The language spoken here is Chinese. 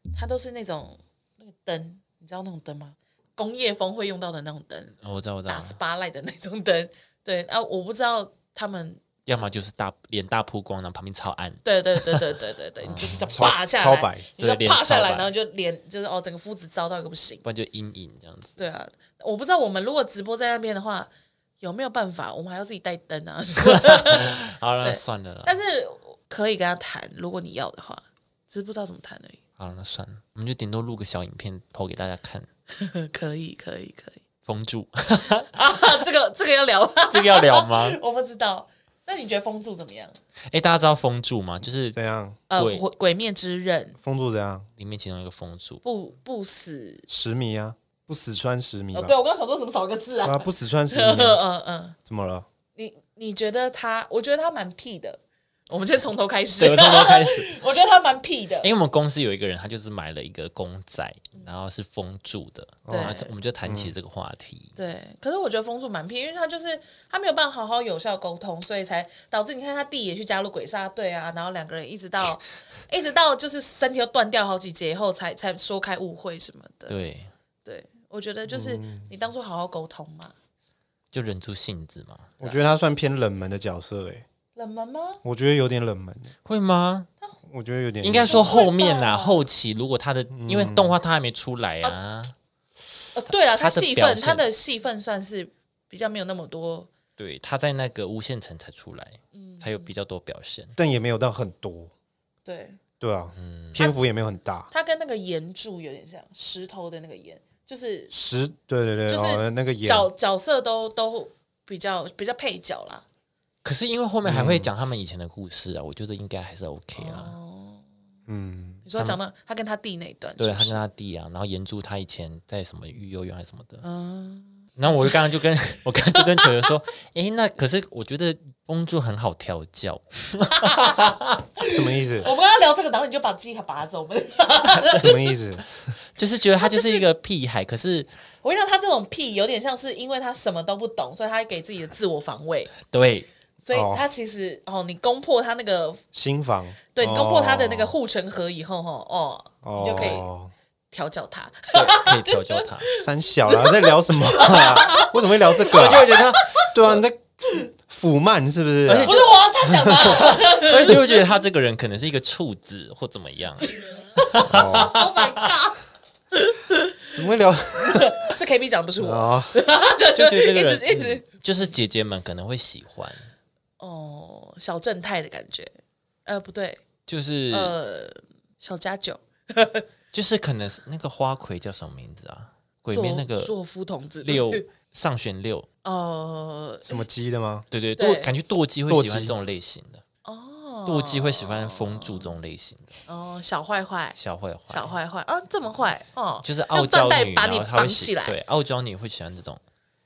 它都是那种那个灯，你知道那种灯吗？工业风会用到的那种灯，哦我知道，我知打道， spotlight 的那种灯。对啊，我不知道他们。要么就是大脸大曝光，然后旁边超暗，对对对对对对对，你就是这样超啪下来，超白你就对脸啪下超来，白然后就脸就是哦，整个肤质糟到一个不行。不然就阴影这样子。对啊，我不知道我们如果直播在那边的话，有没有办法？我们还要自己带灯啊。什么的 好了，那嗯对算了啦。但是可以跟他谈，如果你要的话，只是不知道怎么谈而已。 好了，那算了，我们就顶多录个小影片抛给大家看，可以，可以，可以封住。 啊！这个这个要聊吗？ 这个要聊吗？我不知道。那你觉得封住怎么样？哎，大家知道封住嗯吗？就是怎样？呃，鬼鬼鬼灭之刃封住怎样？里面其中一个封住，不不死。十米啊，不死穿十米哦，吧对，？我刚刚想说怎么少一个字 啊？啊，不死穿十嗯米 啊，嗯嗯，怎么了？你你觉得他？我觉得他蛮屁的。我们先从头开始。对，我从头开始。哎我觉得他蛮屁的。因为我们公司有一个人，他就是买了一个公仔，然后是封住的，对然后就我们就谈起这个话题。对，可是我觉得风柱蛮偏，因为他就是他没有办法好好有效沟通，所以才导致你看他弟也去加入鬼杀队啊，然后两个人一直到一直到就是身体又断掉好几节以后才，才说开误会什么的。对，对，我觉得就是嗯你当初好好沟通嘛，就忍住性子嘛，我觉得他算偏冷门的角色诶、冷门吗？我觉得有点冷门，会吗？我觉得有点应该说后面嗯会吧嗯啊，后期如果他的因为动画他还没出来哦啊，呃，对了，他的戏表份现他的戏份算是比较没有那么多，对，他在那个无限城才出来，才有嗯比较多表现。但也没有到很多，对对啊，嗯篇幅也没有很大。他跟那个岩柱有点像，石头的那个岩，就是十，对对对，就是哦，那个演角角色都都比较比较配角啦。可是因为后面还会讲他们以前的故事啊，我觉得应该还是 OK 啊。哦。嗯，你说讲到他跟他弟那一段，对是不他是跟他弟啊，然后岩柱他以前在什么育幼院还是什么的，嗯，然后我就刚刚就跟 我刚刚就跟球球说，诶，那可是我觉得风柱很好调教，什么意 思？我们刚刚聊这个，然后你就把鸡卡拔走，我们什么意思？就是觉得他就他就是是一个屁孩，可是 我跟你讲，他这种屁有点像是因为他什么都不懂，所以他给自己的自我防卫，对所以哦他其实哦你攻破他那个，新房？对你攻破他的那个哦护城河以后，哈哦，你就可以哦调教 他。对可以调 教他。三小啦，在聊什么啊？为什么会聊这个而且我啊？觉得他，对啊，你在腐漫是不是？而且不哦是我要他讲的而且我觉得他这个人可能是一个处子或怎么样，啊哦，Oh my god，怎么会聊？是 KB 讲，不是我，啊， 就就哦就觉得这个 一人嗯直一直就是姐姐们可能会喜欢，哦，小正太的感觉，呃，不对，就是、呃，小家酒，就是可能是那个花魁叫什么名字啊？鬼面那个作作夫童子不六是上弦六，呃，什么鸡的吗？对对，对对，感觉舵姬会舵喜欢姬这种类型的，哦，舵姬会喜欢风柱这种类型的哦，小坏坏，小坏坏，小坏坏啊，这么坏哦，就是用傲娇缎带女，把然你后她绑会喜起来，对，傲娇女会喜欢这种